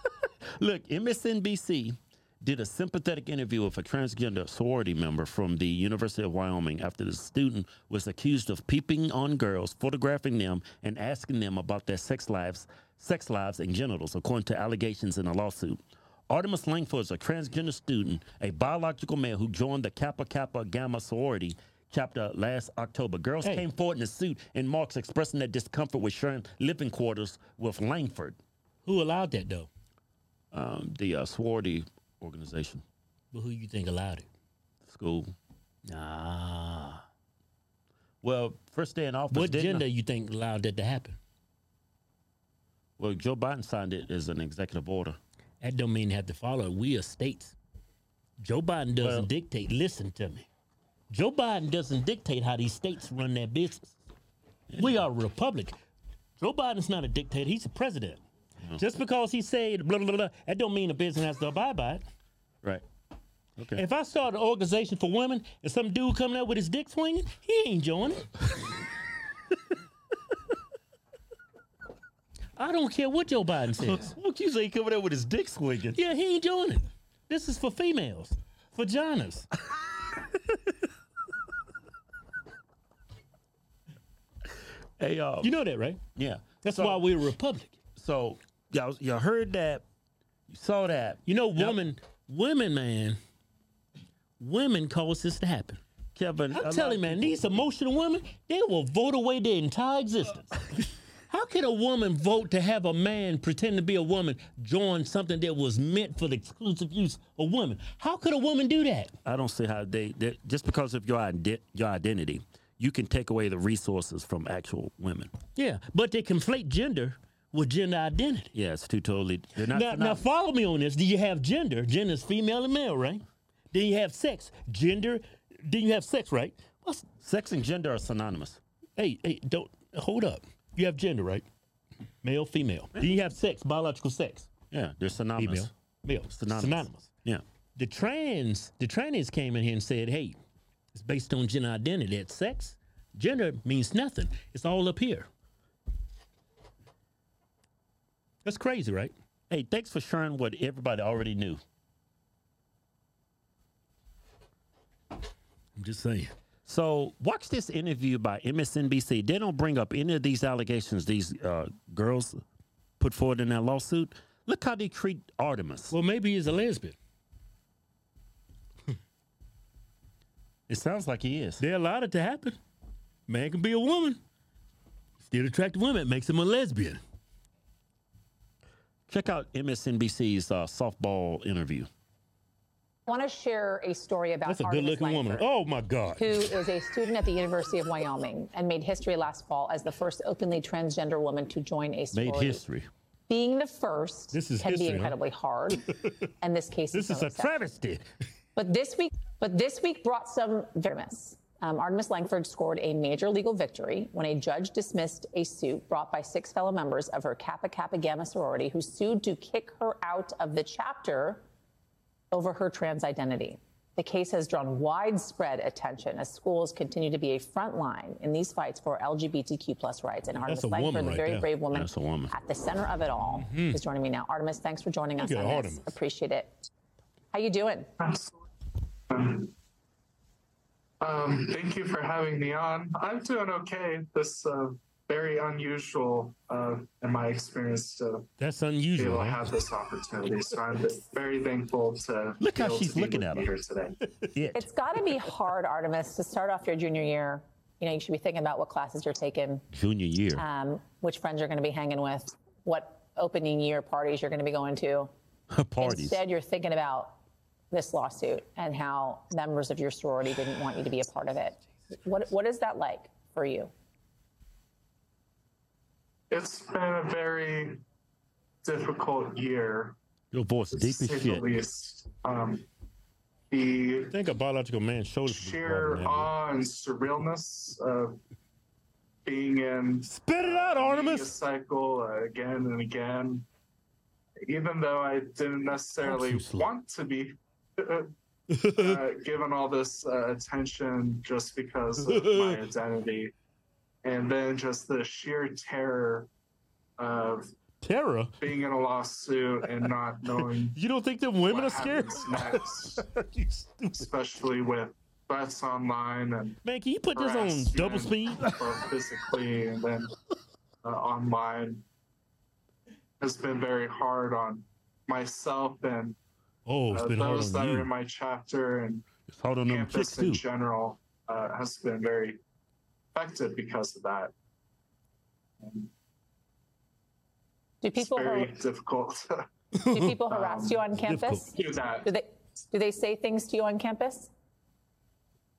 Look, MSNBC did a sympathetic interview with a transgender sorority member from the University of Wyoming after the student was accused of peeping on girls, photographing them, and asking them about their sex lives, sex lives and genitals, according to allegations in a lawsuit. Artemis Langford is a transgender student, a biological male who joined the Kappa Kappa Gamma sorority chapter last October. Girls Hey. came forward in a suit in marks expressing their discomfort with sharing living quarters with Langford, Who allowed that though? um, the uh, sorority organization, But who you think allowed it? school. Ah. Well, first day in office. What didn't- gender you think allowed that to happen? Well, Joe Biden signed it as an executive order. That don't mean have to follow it. We are states. Joe Biden doesn't Well- dictate. Listen to me. Joe Biden doesn't dictate how these states run their business. We are a republic. Joe Biden's not a dictator. He's a president. Just because he said blah, blah, blah, blah, that don't mean a business has to abide by it. Right. Okay. If I start an organization for women and some dude coming out with his dick swinging, he ain't joining. I don't care what Joe Biden says. What you say coming out with his dick swinging? Yeah, he ain't doing it. This is for females, vaginas. Hey, uh, You know that, right? yeah. That's So- why we're a republic. So y'all, y'all heard that, you saw that. You know, women, women, man, women cause this to happen. Kevin, I'm telling you, man, these emotional women, they will vote away their entire existence. How can a woman vote to have a man pretend to be a woman join something that was meant for the exclusive use of women? How could a woman do that? I don't see how they, they just because of your ide- your identity, you can take away the resources from actual women. Yeah, but they conflate gender with gender identity. Yeah, it's too totally. They're not. Now, they're now not- follow me on this. Do you have gender? Gender is female and male, right? Then you have sex. Gender. Then you have sex, right? What's, sex and gender are synonymous. hey, hey, don't hold up. You have gender, right? Male, female. Then you have sex, biological sex. Yeah, they're synonymous. Female, male. Synonymous. Synonymous. Yeah. The trans, the trannies came in here and said, hey, it's based on gender identity. That sex, gender means nothing. It's all up here. That's crazy, right? Hey, thanks for sharing what everybody already knew. I'm just saying. So watch this interview by MSNBC. They don't bring up any of these allegations these uh, girls put forward in that lawsuit. Look how they treat Artemis. Well, maybe he's a lesbian. It sounds like he is. They allowed it to happen. Man can be a woman. Still attractive women makes him a lesbian. Check out MSNBC's uh, softball interview. I want to share a story about That's a Artemis good looking woman. Langford, Oh my God. Who is a student at the University of Wyoming and made history last fall as the first openly transgender woman to join a sorority. Made history. Being the first This is can history, huh? be incredibly hard, and this case This no is a exception. travesty. But this week, but this week brought some bitterness. Um, Artemis Langford scored a major legal victory when a judge dismissed a suit brought by six fellow members of her Kappa Kappa Gamma sorority who sued to kick her out of the chapter over her trans identity. The case has drawn widespread attention as schools continue to be a front line in these fights for LGBTQ plus rights. And Artemis a woman Langford, right the very there. brave woman, That's a woman. at the center of it all, is joining me now. Artemis, thanks for joining us at on Artemis. this. Appreciate it. How you doing? Um, thank you for having me on. I'm doing okay. This uh, very unusual uh, in my experience to That's be able unusual. to huh? have this opportunity. So I'm very thankful to Look be how able to she's be looking with at you him. here today. It. It's got to be hard, Artemis, to start off your junior year. You know, you should be thinking about what classes you're taking, Junior year. um, which friends you're going to be hanging with, what opening year parties you're going to be going to. Parties. Instead, you're thinking about this lawsuit and how members of your sorority didn't want you to be a part of it. What What is that like for you? It's been a very difficult year, Your voice deep to as say the shit. least. Um, the I think a biological man's shoulders. would be sheer broader than that. awe and surrealness of being in Spit it out, media Artemis. cycle uh, again and again, even though I didn't necessarily Don't you slut. want to be uh, uh, given all this uh, attention just because of my identity, and then just the sheer terror of Terror. being in a lawsuit and not knowing You don't think them women what are scared? happens next, You stupid. especially with threats online and Man, can you put this on harassment, double speed? both physically and then uh, online has been very hard on myself and Oh, it's Uh, been hard those that on are in you. my chapter and It's hard on them chicks campus in too. general uh, has been very affected because of that. Do It's people very har- difficult to do people harass you on difficult. campus? do that. Do they do they say things to you on campus?